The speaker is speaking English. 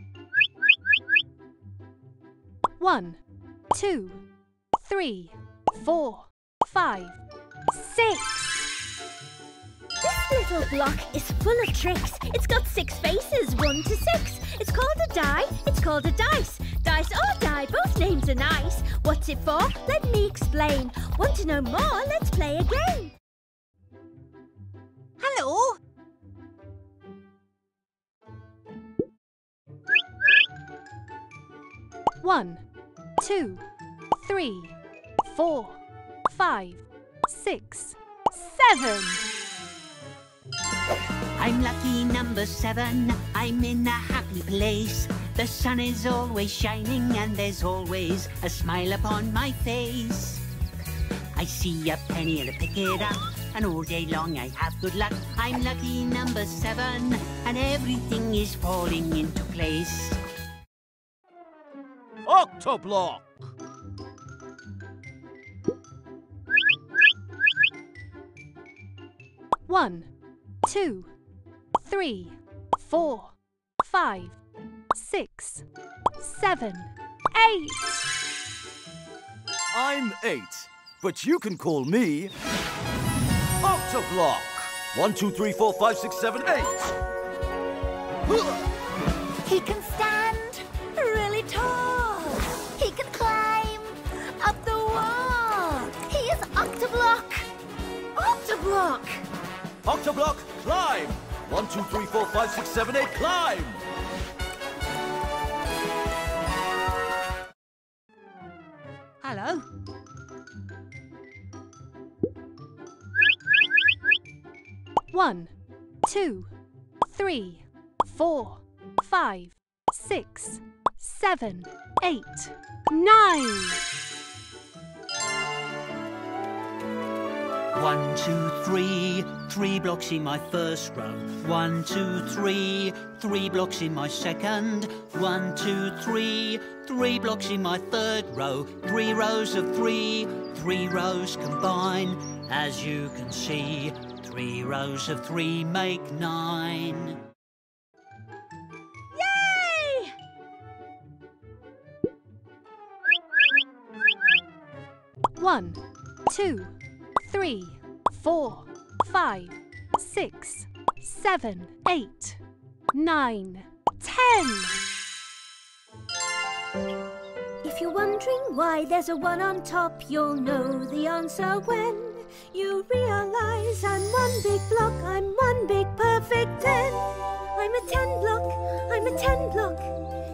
One, two, three, four, five, six. This little block is full of tricks. It's got six faces, one to six. It's called a die, it's called a dice. Dice or die, both names are nice. What's it for? Let me explain. Want to know more? Let's play a game. Hello. One, two, three, four, five, six, seven. I'm lucky number seven. I'm in a happy place. The sun is always shining and there's always a smile upon my face. I see a penny and I pick it up, and all day long I have good luck. I'm lucky number seven, and everything is falling into place. Octoblock! One, two, three, four, five, six, seven, eight. I'm eight, but you can call me Octoblock. One, two, three, four, five, six, seven, eight. He can stand Octoblock, climb! One, two, three, four, five, six, seven, eight, climb! Hello? One, two, three, four, five, six, seven, eight, nine. One, two, three, three blocks in my first row. One, two, three, three blocks in my second. One, two, three, three blocks in my third row. Three rows of three, three rows combine. As you can see, three rows of three make nine. Yay! One, two, three, four, five, six, seven, eight, nine, ten. If you're wondering why there's a one on top, you'll know the answer when you realize I'm one big block, I'm one big perfect ten. I'm a ten block, I'm a ten block.